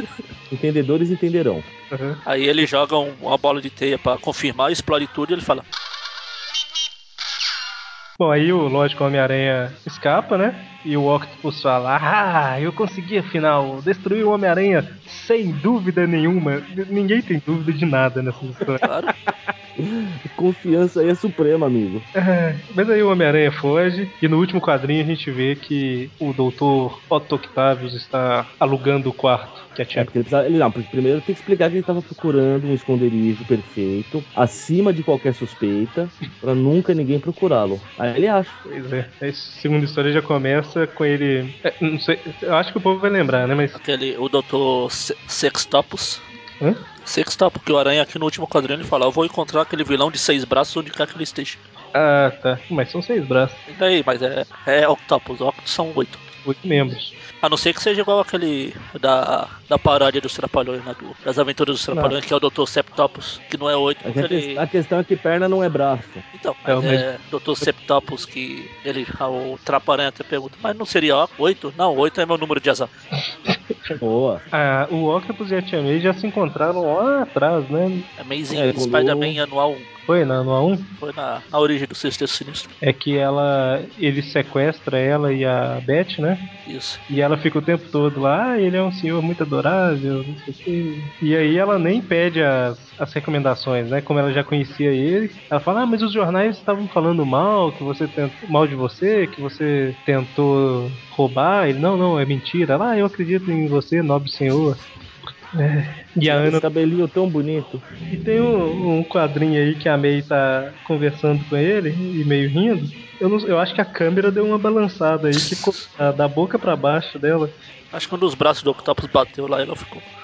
Entendedores entenderão. Aham. Aí ele joga um- uma bola de teia pra confirmar, explode tudo e ele fala: Bom, aí o lógico Homem-Aranha escapa, né? E o Octopus fala: Ah, eu consegui afinal, destruir o Homem-Aranha sem dúvida nenhuma. N- Ninguém tem dúvida de nada nessa história. Claro, Confiança aí é suprema, amigo. É, Mas aí o Homem-Aranha foge, e no último quadrinho a gente vê que o Dr. Otto Octavius está alugando o quarto que a É, tia. porque ele precisava. Ele, não, primeiro tem que explicar que ele estava procurando um esconderijo perfeito, acima de qualquer suspeita, pra nunca ninguém procurá-lo. Aí ele acha. Pois é. Essa segunda história já começa com ele. é, não sei, eu acho que o povo vai lembrar, né? Mas. aquele, o doutor Se- Sextopus. Hã? Ah. Sextopus, que o aranha aqui no último quadrinho ele fala: Eu vou encontrar aquele vilão de seis braços onde quer que ele esteja. Ah, tá. Mas são seis braços, E daí, mas é, é Octopus, Octopus são oito. oito membros. A não ser que seja igual aquele da, da paródia dos Trapalhões, né, do- das aventuras dos Trapalhões, que é o Dr. Septopus, que não é oito, A, porque que- ele. a questão é que perna não é braço. Então, É, mas mas- é Dr. Septopus que ele, o Traparanha até pergunta, mas não seria ó, oito? Não, oito é meu número de azar. Boa. Ah, o Octopus e a Tia May já se encontraram lá atrás, né? Amazing É, quando- Spider-Man anual 1. Foi na no A1? Foi na, na origem do Sexteto Sinistro. É que ela. ele sequestra ela e a Beth, né? Isso. E ela fica o tempo todo lá, ah, ele é um senhor muito adorável, não sei o quê. E aí ela nem pede as, as recomendações, né? Como ela já conhecia ele, ela fala, ah, mas os jornais estavam falando mal, que você tentou, mal de você, que você tentou roubar. Ele, não, não, é mentira. Ela, ah, eu acredito em você, nobre senhor. É. E a Ana Esse cabelinho tão bonito. e tem um, um quadrinho aí que a May tá conversando com ele e meio rindo. Eu, não- eu acho que a câmera deu uma balançada aí, que ficou da, da boca pra baixo dela. Acho que quando os braços do Octopus bateu lá, ela ficou.